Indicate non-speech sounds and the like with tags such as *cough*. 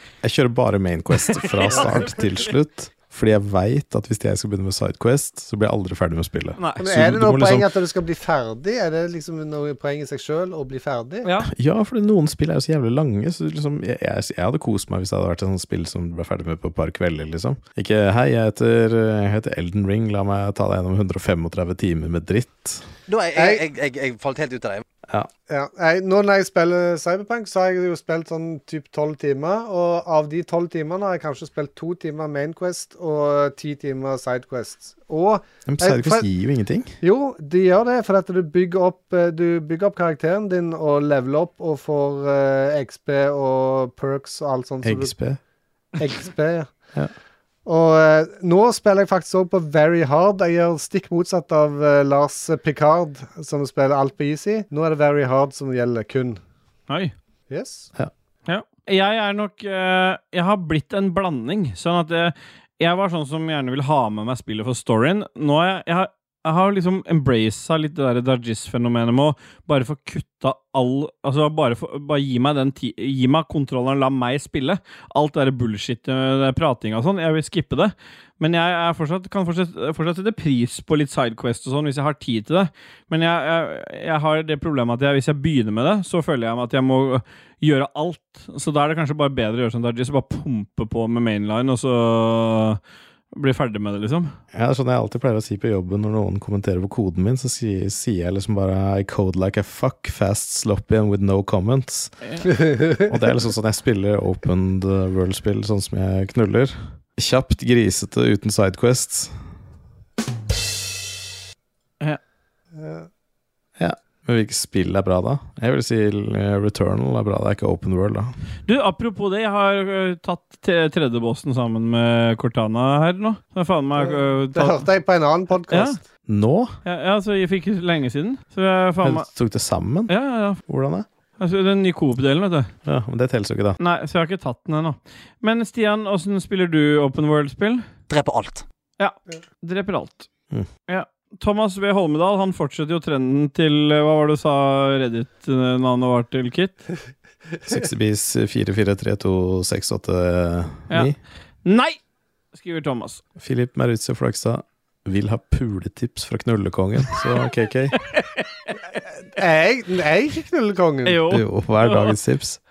Jeg kjører bare Main Quest *laughs* fra start til slutt. Fordi jeg veit at hvis jeg skal begynne med Sidequest, så blir jeg aldri ferdig med spillet. Nei. Men Så er det du noe må poeng liksom- at du skal bli ferdig? Er det liksom noe poeng i seg sjøl å bli ferdig? Ja. Ja, fordi noen spill er jo så jævlig lange, så liksom, jeg, jeg, jeg hadde kost meg hvis det hadde vært et sånt spill som ble ferdig med på et par kvelder, liksom. Ikke 'hei, jeg heter, jeg heter Elden Ring, la meg ta deg gjennom 135 timer med dritt'. Da jeg, jeg, jeg, jeg, jeg falt helt ut av det. Ja. Nei, nå når jeg spiller Cyberpunk, så har jeg jo spilt sånn typ tolv timer. Og av de tolv timene har jeg kanskje spilt to timer Mainquest og ti timer Sidequest. Og Jeg- Men for- Sidequest gir jo ingenting. Jo, de gjør det, for at du bygger opp eh, Du bygger opp karakteren din og leveler opp og får eh, XP og perks og alt sånt. som du- XP. XP, ja. Ja. Og eh, nå spiller jeg faktisk også på Very Hard. Jeg gjør stikk motsatt av eh, Lars Picard, som spiller alt på easy. Nå er det Very Hard som gjelder kun. Oi. Yes. Ja. Jeg er nok eh, Jeg har blitt en blanding. Sånn at eh, jeg var sånn som gjerne vil ha med meg spillet for storyen. Nå er jeg, jeg, har, jeg har liksom embracet litt det der Dargis-fenomenet med å bare få kutta all Altså bare, få- bare gi meg den ti, Gi meg kontrolleren, la meg spille. Alt det der bullshit, eh, det pratinga og sånn. Jeg vil skippe det. Men jeg er fortsatt, kan fortsatt, fortsatt sette pris på litt sidequest og sånn hvis jeg har tid til det. Men jeg, jeg, jeg har det problemet at jeg, hvis jeg begynner med det, så føler jeg at jeg må gjøre alt. Så da er det kanskje bare bedre å gjøre som Dajis og bare pumpe på med mainline, og så bli ferdig med det, liksom. Ja, det er sånn jeg alltid pleier å si på jobben når noen kommenterer på koden min, så sier, sier jeg liksom bare I code like a fuck, fast, sloppy and with no comments. Og det er liksom sånn jeg spiller open world-spill, sånn som jeg knuller. Kjapt, grisete, uten sidequests. Eh, Men hvilke spill er bra, da? Jeg vil si eh, Returnal er bra, det er ikke open world, da. Du, apropos det, jeg har ø, tatt te- tredjebåsen sammen med Cortana her nå. Så jeg faen meg ø, det tatt, hørte jeg på en annen podkast. Nå? ja, ja, så jeg fikk lenge siden. Så jeg faen Jeg meg tok det sammen? Ja, ja, ja. Hvordan det? Altså, den nye Coop-delen, vet du. Ja, men det teller jo ikke, da. Nei, så jeg har ikke tatt den ennå. Men Stian, åssen spiller du open world-spill? Dreper alt. Dreper alt. Mm. Ja. Thomas V. Holmedal han fortsetter jo trenden til eh, Hva var det du sa Reddit-navnet var til, Kit? 60bis 443268 Ja. Nei! skriver *laughs* Thomas. Filip Merutse Flagstad vil ha puletips fra knullekongen, så KK. *laughs* Jeg, jeg er ikke knullekongen. Jo. *laughs* Jo, hva er dagens tips?